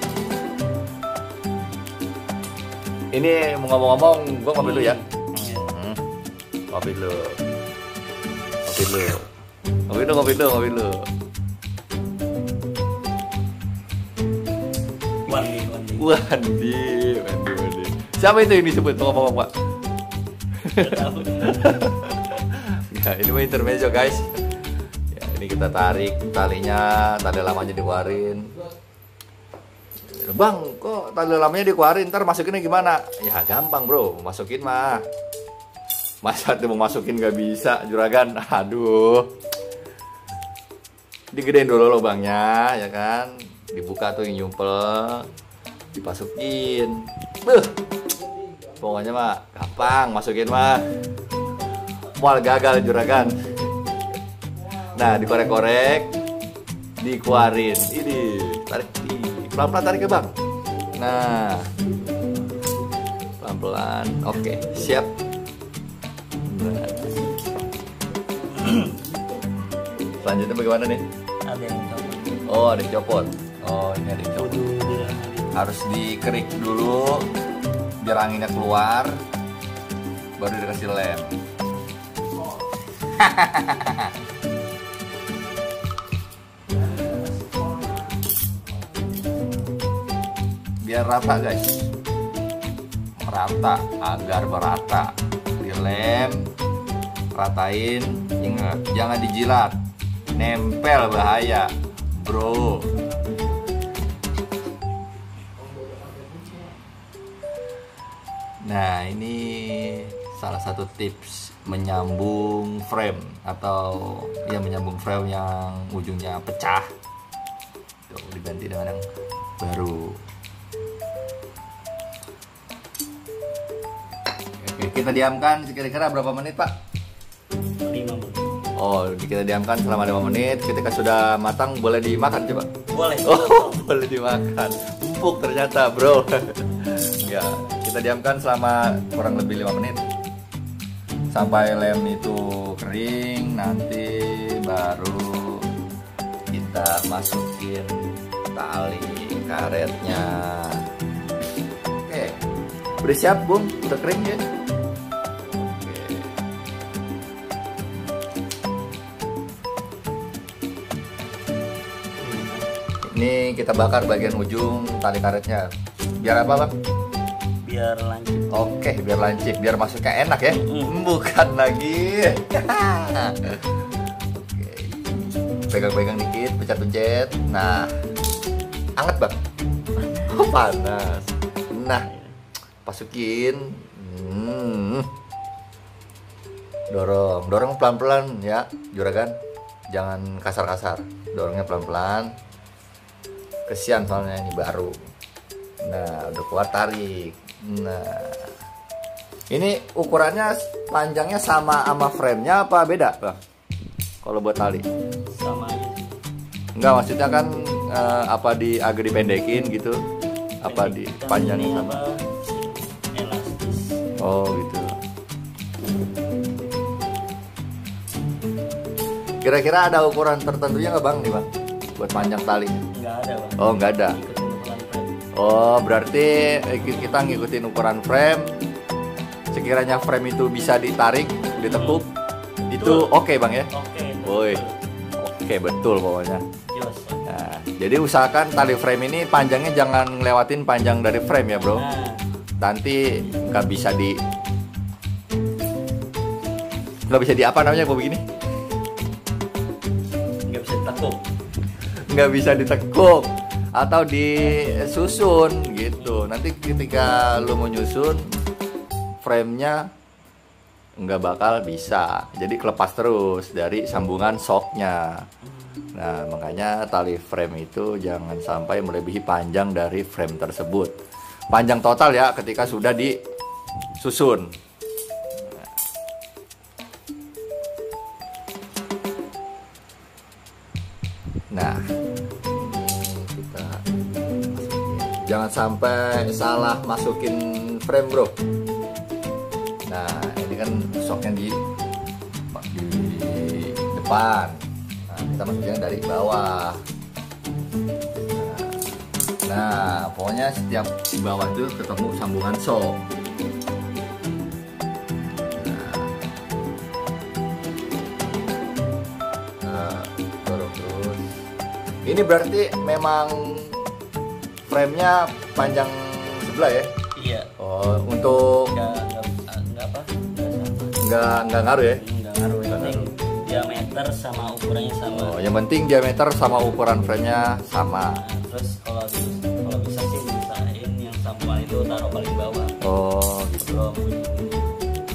Ini mau ngomong-ngomong, gue ngopi dulu ya. Ngopi dulu. Ngopi dulu. Ngopi dulu, ngopi dulu, ngopi dulu. Wandi, wandi. Wandi, Wandi, Wandi. Siapa itu yang disebut ngomong-ngomong, Pak? Ya, ini mah intermezzo, guys. Ya, ini kita tarik talinya, tali lamanya dikeluarin. Bang, kok tali lamanya dikeluarin? Ntar masukinnya gimana? Ya gampang bro, masukin mah. Masa tuh mau masukin gak bisa, juragan? Aduh. Digedein dulu lubangnya, ya kan? Dibuka tuh yang nyumpel, dipasukin. Beuh. Pokoknya mah gampang masukin mah. Mual gagal juragan. Nah, dikorek-korek, dikeluarin. Ini tarik pelan-pelan tarik ke bang. Nah, pelan-pelan. Oke, siap. Selanjutnya bagaimana nih? Ada yang copot. Oh, ada yang copot. Oh, ini ada yang copot. Harus dikerik dulu biar anginnya keluar. Baru dikasih lem. biar rata guys merata agar merata dilem ratain ingat jangan dijilat. Nempel bahaya bro. Nah ini salah satu tips menyambung frame atau ya menyambung frame yang ujungnya pecah. Tuh, diganti dengan yang baru. Kita diamkan kira-kira berapa menit pak? 5 menit. Oh, kita diamkan selama 5 menit. Ketika sudah matang, boleh dimakan coba. Boleh. Oh, boleh dimakan. Empuk ternyata, bro. ya, kita diamkan selama kurang lebih 5 menit. Sampai lem itu kering, nanti baru kita masukin tali karetnya. Oke. Udah siap, Bung? Udah kering ya? Ini kita bakar bagian ujung tali karetnya. Biar apa, Bang? Biar lanjut. Oke, biar lancip, biar masuknya enak ya. Mm. Bukan lagi. Oke. Pegang-pegang dikit, pencet-pencet. Nah, anget bang. Oh, panas. Nah, masukin. Hmm. Dorong, dorong pelan-pelan ya, juragan. Jangan kasar-kasar. Dorongnya pelan-pelan. Kesian soalnya ini baru. Nah, udah keluar tarik. Nah, ini ukurannya panjangnya sama sama frame-nya apa beda, Bang? Kalau buat tali. Sama aja. Enggak, maksudnya kan eh, apa di agak dipendekin gitu? Apa di panjangnya sama? Elastis. Oh, gitu. Kira-kira ada ukuran tertentunya nggak Bang nih, Bang? Buat panjang tali. Oh, nggak ada. Oh, berarti kita ngikutin ukuran frame. Sekiranya frame itu bisa ditarik, ditekuk, itu Betul. oke bang ya? Oke. itu Woi, betul. oke betul pokoknya. Nah, jadi usahakan tali frame ini panjangnya jangan ngelewatin panjang dari frame ya bro. Nah, Nanti nggak bisa di nggak bisa di apa namanya kok begini? nggak bisa ditekuk. Nggak bisa ditekuk atau disusun gitu. Nanti ketika lu mau nyusun frame-nya nggak bakal bisa. Jadi kelepas terus dari sambungan shocknya. Nah, makanya tali frame itu jangan sampai melebihi panjang dari frame tersebut. Panjang total ya ketika sudah disusun. Nah, Jangan sampai salah masukin frame, Bro. Nah, ini kan shocknya di di depan. Nah, kita masukin dari bawah. Nah, nah, pokoknya setiap di bawah itu ketemu sambungan shock. Nah. Nah. Ini berarti memang frame-nya panjang sebelah ya? Iya. Oh, untuk Nggak nggak nggak apa? Nggak sama. nggak nggak ngaruh ya? Nggak ngaruh. Yang penting diameter sama ukurannya sama. Oh, yang penting diameter sama ukuran frame-nya sama. Nah, terus kalau kalau bisa sih usahain yang sambungan itu taruh paling bawah. Oh, gitu. Belum ujung.